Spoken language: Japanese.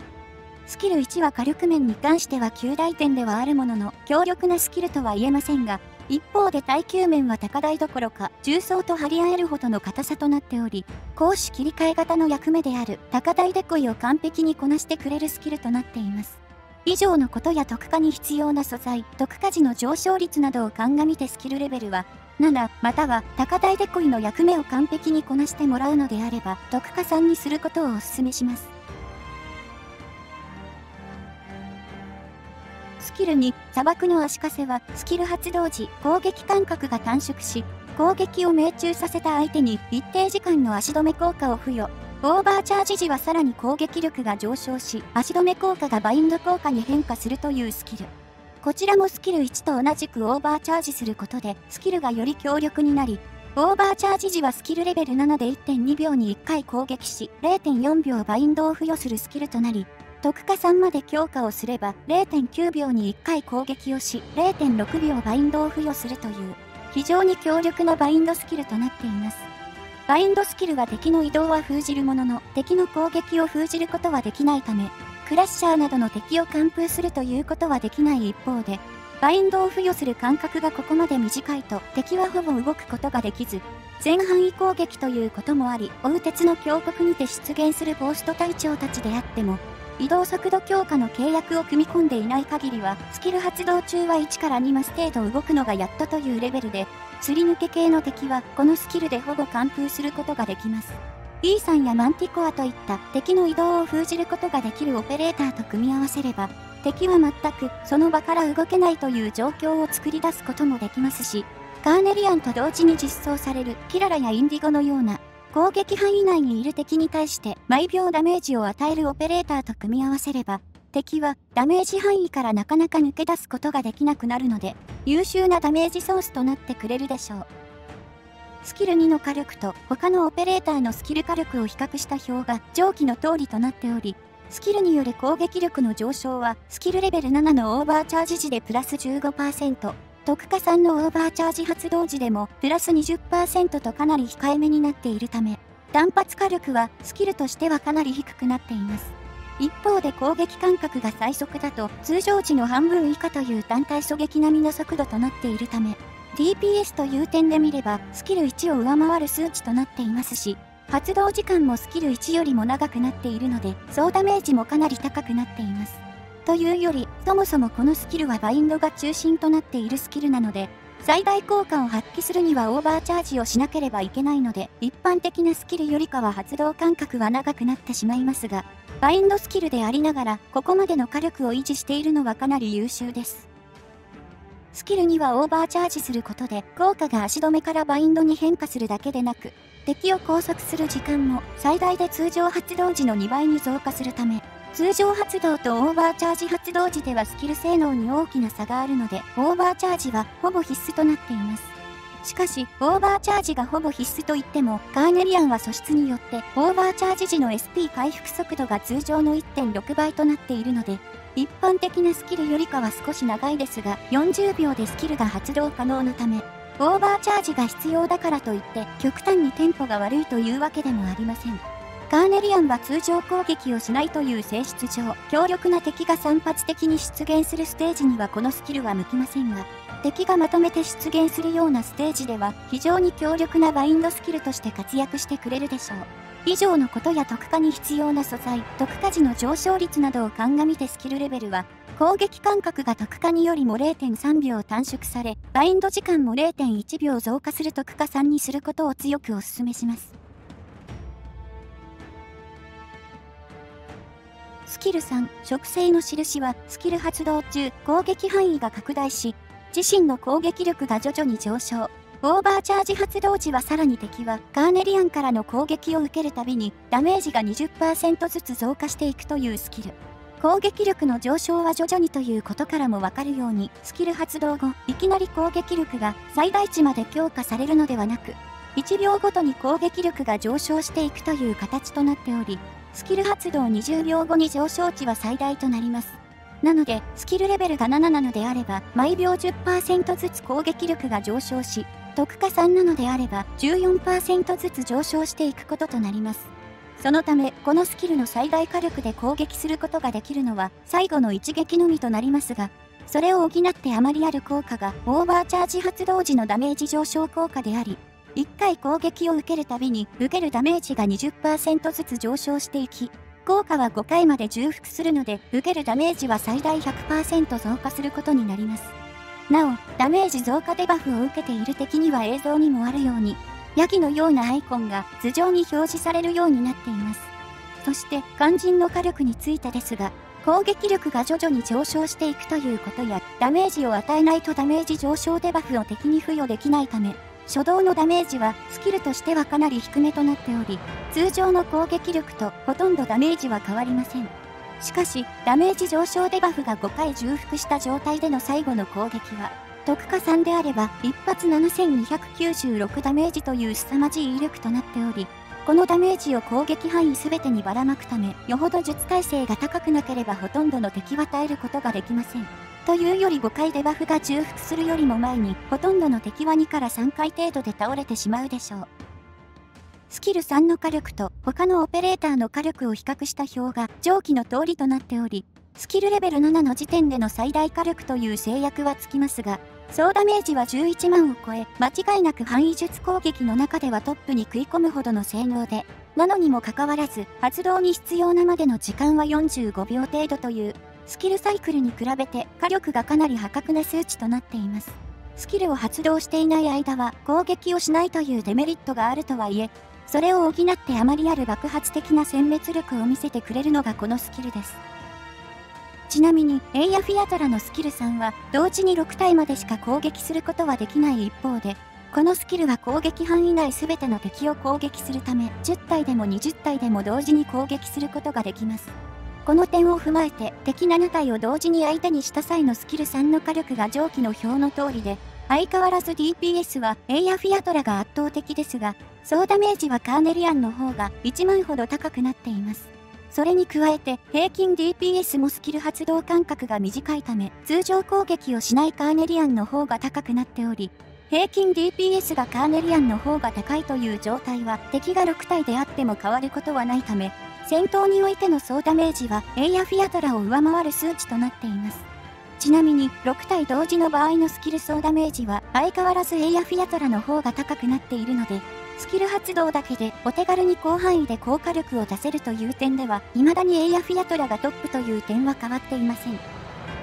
スキル1は火力面に関しては9大点ではあるものの、強力なスキルとは言えませんが、一方で耐久面は高台どころか重装と張り合えるほどの硬さとなっており攻守切り替え型の役目である高台デコイを完璧にこなしてくれるスキルとなっています。以上のことや特化に必要な素材特化時の上昇率などを鑑みてスキルレベルは7または高台デコイの役目を完璧にこなしてもらうのであれば特化3にすることをお勧めします。キル2、砂漠の足かせは、スキル発動時、攻撃間隔が短縮し、攻撃を命中させた相手に一定時間の足止め効果を付与。オーバーチャージ時はさらに攻撃力が上昇し、足止め効果がバインド効果に変化するというスキル。こちらもスキル1と同じくオーバーチャージすることで、スキルがより強力になり、オーバーチャージ時はスキルレベル7で1.2秒に1回攻撃し、0.4秒バインドを付与するスキルとなり、特化3まで強化をすれば0.9秒に1回攻撃をし0.6秒バインドを付与するという非常に強力なバインドスキルとなっています。バインドスキルは敵の移動は封じるものの敵の攻撃を封じることはできないためクラッシャーなどの敵を完封するということはできない一方でバインドを付与する間隔がここまで短いと敵はほぼ動くことができず前半位攻撃ということもあり追う鉄の峡谷にて出現するゴースト隊長たちであっても移動速度強化の契約を組み込んでいない限りは、スキル発動中は1から2マス程度動くのがやっとというレベルで、すり抜け系の敵はこのスキルでほぼ完封することができます。E さんやマンティコアといった敵の移動を封じることができるオペレーターと組み合わせれば、敵は全くその場から動けないという状況を作り出すこともできますし、カーネリアンと同時に実装されるキララやインディゴのような攻撃範囲内にいる敵に対して毎秒ダメージを与えるオペレーターと組み合わせれば、敵はダメージ範囲からなかなか抜け出すことができなくなるので、優秀なダメージソースとなってくれるでしょう。スキル2の火力と他のオペレーターのスキル火力を比較した表が上記の通りとなっており、スキルによる攻撃力の上昇はスキルレベル7のオーバーチャージ時でプラス15%、特化3のオーバーチャージ発動時でもプラス20%とかなり控えめになっているため、単発火力はスキルとしてはかなり低くなっています。一方で攻撃間隔が最速だと通常時の半分以下という単体狙撃並みの速度となっているため、DPS という点で見ればスキル1を上回る数値となっていますし、発動時間もスキル1よりも長くなっているので、総ダメージもかなり高くなっています。というより、そもそもこのスキルはバインドが中心となっているスキルなので、最大効果を発揮するにはオーバーチャージをしなければいけないので、一般的なスキルよりかは発動間隔は長くなってしまいますが、バインドスキルでありながら、ここまでの火力を維持しているのはかなり優秀です。スキルにはオーバーチャージすることで、効果が足止めからバインドに変化するだけでなく、敵を拘束する時間も最大で通常発動時の2倍に増加するため、通常発動とオーバーチャージ発動時ではスキル性能に大きな差があるので、オーバーチャージはほぼ必須となっています。しかし、オーバーチャージがほぼ必須といっても、カーネリアンは素質によって、オーバーチャージ時の SP 回復速度が通常の1.6倍となっているので、一般的なスキルよりかは少し長いですが、40秒でスキルが発動可能なため、オーバーチャージが必要だからといって、極端にテンポが悪いというわけでもありません。カーネリアンは通常攻撃をしないという性質上、強力な敵が散発的に出現するステージにはこのスキルは向きませんが、敵がまとめて出現するようなステージでは、非常に強力なバインドスキルとして活躍してくれるでしょう。以上のことや特化に必要な素材、特化時の上昇率などを鑑みてスキルレベルは、攻撃間隔が特化によりも0.3秒短縮され、バインド時間も0.1秒増加する特化3にすることを強くお勧めします。スキル3、植生の印は、スキル発動中、攻撃範囲が拡大し、自身の攻撃力が徐々に上昇。オーバーチャージ発動時はさらに敵は、カーネリアンからの攻撃を受けるたびに、ダメージが20%ずつ増加していくというスキル。攻撃力の上昇は徐々にということからもわかるように、スキル発動後、いきなり攻撃力が最大値まで強化されるのではなく、1秒ごとに攻撃力が上昇していくという形となっており、スキル発動20秒後に上昇値は最大となります。なので、スキルレベルが7なのであれば、毎秒10%ずつ攻撃力が上昇し、特化3なのであれば、14%ずつ上昇していくこととなります。そのため、このスキルの最大火力で攻撃することができるのは、最後の一撃のみとなりますが、それを補ってあまりある効果が、オーバーチャージ発動時のダメージ上昇効果であり、1回攻撃を受けるたびに受けるダメージが20%ずつ上昇していき、効果は5回まで重複するので、受けるダメージは最大100%増加することになります。なお、ダメージ増加デバフを受けている敵には映像にもあるように、ヤギのようなアイコンが頭上に表示されるようになっています。そして、肝心の火力についてですが、攻撃力が徐々に上昇していくということや、ダメージを与えないとダメージ上昇デバフを敵に付与できないため、初動のダメージはスキルとしてはかなり低めとなっており、通常の攻撃力とほとんどダメージは変わりません。しかし、ダメージ上昇デバフが5回重複した状態での最後の攻撃は、特化3であれば一発7296ダメージという凄まじい威力となっており、このダメージを攻撃範囲全てにばらまくため、よほど術耐性が高くなければほとんどの敵は耐えることができません。というより5回デバフが重複するよりも前に、ほとんどの敵は2から3回程度で倒れてしまうでしょう。スキル3の火力と他のオペレーターの火力を比較した表が上記の通りとなっており、スキルレベル7の時点での最大火力という制約はつきますが、総ダメージは11万を超え、間違いなく範囲術攻撃の中ではトップに食い込むほどの性能で、なのにもかかわらず、発動に必要なまでの時間は45秒程度というスキルサイクルに比べて火力がかなり破格な数値となっています。スキルを発動していない間は攻撃をしないというデメリットがあるとはいえ、それを補ってあまりある爆発的な殲滅力を見せてくれるのがこのスキルです。ちなみに、エイヤフィアトラのスキル3は、同時に6体までしか攻撃することはできない一方で、このスキルは攻撃範囲内全ての敵を攻撃するため、10体でも20体でも同時に攻撃することができます。この点を踏まえて、敵7体を同時に相手にした際のスキル3の火力が上記の表の通りで、相変わらず DPS はエイヤフィアトラが圧倒的ですが、総ダメージはカーネリアンの方が1万ほど高くなっています。それに加えて平均 DPS もスキル発動間隔が短いため通常攻撃をしないカーネリアンの方が高くなっており平均 DPS がカーネリアンの方が高いという状態は敵が6体であっても変わることはないため戦闘においての総ダメージはエイヤフィアトラを上回る数値となっていますちなみに6体同時の場合のスキル総ダメージは相変わらずエイヤフィアトラの方が高くなっているのでスキル発動だけでお手軽に広範囲で高火力を出せるという点では、未だにエイヤフィアトラがトップという点は変わっていません。